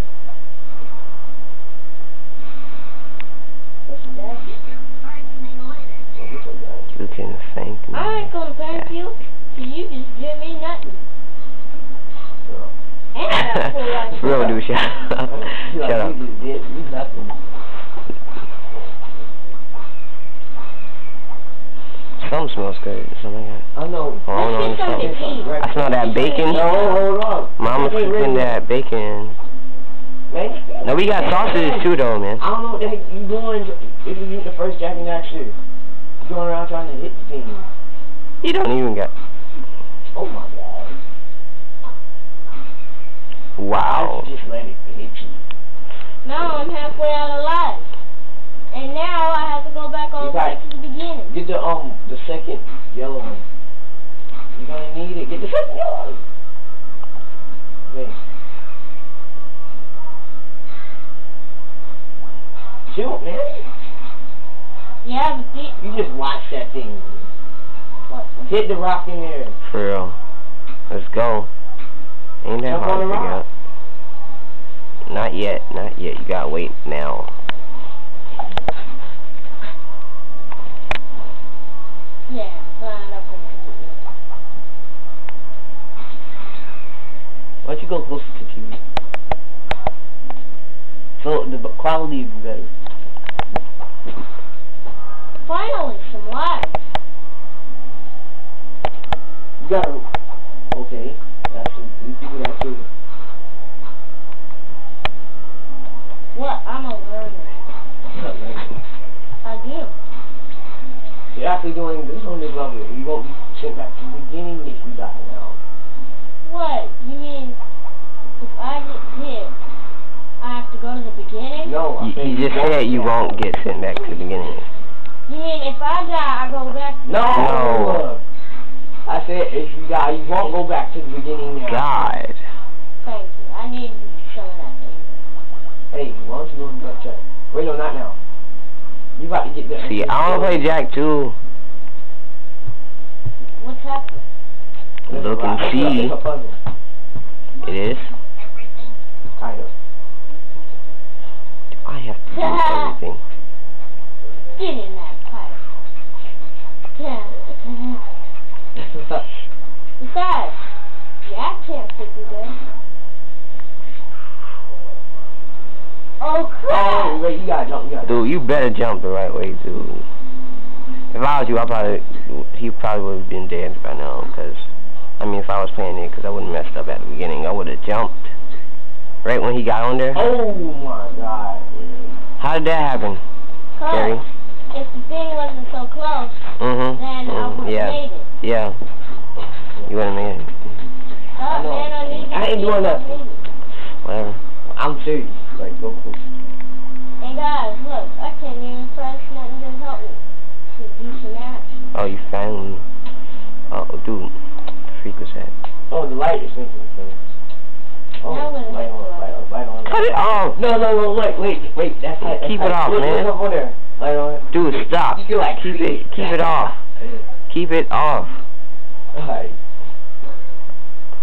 What's that? So get your gun. You can thank me. I ain't gonna thank you, 'cause you just did me nothing. Girl. And I got full life. Real dude, shut up. Shut up. You just did you nothing. Something smells good. Something like that. I know. Oh, hold on, Let's get something something. to. I smell that bacon. No, hold on. Mama's Wait, wait, cooking wait. that bacon. Man, No, we got sausages too, though, man. I don't know what the heck you doing if you get the first Jak and Daxter. You going around trying to hit the thing. You don't even got. Oh my god. Wow. I just let it hit you. Now I'm halfway out of life. And now I have to go back all Get the um the second yellow one. You're gonna need it. Get the second yellow one. Okay. Shoot, man. Yeah, but the, You just watch that thing. what, Hit the rock in there. For real. Let's go. Ain't that Jump hard to the figure rock. out. Not yet. Not yet. You gotta wait now. Quality be better. Finally, some lights. You gotta. Okay. That's you can do that too. What? I'm a learner. I do. You're actually doing this on this level. You won't be sent back to the beginning if you die now. What? You mean if I get hit, to go to the beginning? No, I You, said you just said you won't get sent back to the beginning. You mean if I die, I go back to No. No. I said if you die, you won't go back to the beginning now. God. Thank you. I need some of that thing. Hey, why don't you go and gut check? Wait, no, not now. You about to get that. See, I don't play Jak too. What's happening? Look and see. It's a puzzle. It is. Kind of. I have to do Get in that pipe. Yeah. Besides, yeah, I can't fit through there. Oh Oh, crap! wait, you gotta jump. You gotta. Dude, you better jump the right way, dude. If I was you, I probably, he probably would have been dead by now, because, I mean, if I was playing it, because I wouldn't messed up at the beginning, I would have jumped right when he got on there. Oh my god. Man. How did that happen, Gary? If the thing wasn't so close, Mm-hmm. then I Mm, would have yeah, made it. yeah. You would have made it. Oh, know. man, I need I ain't doing nothing. Whatever. I'm serious. Like, go close. Hey guys, look, I can't even press nothing to help me to do some action. Oh, you finally. Oh, dude. Freak was that? Oh, the light is making a thing. Oh, Now I'm gonna light hit on, the light on, light on. Cut it off! No, no, no, wait, wait, wait. That's how. Keep it off, look, man. Look up on there. Light uh, on. Dude, stop. You can like Keep it, keep it off. Keep it off. Alright.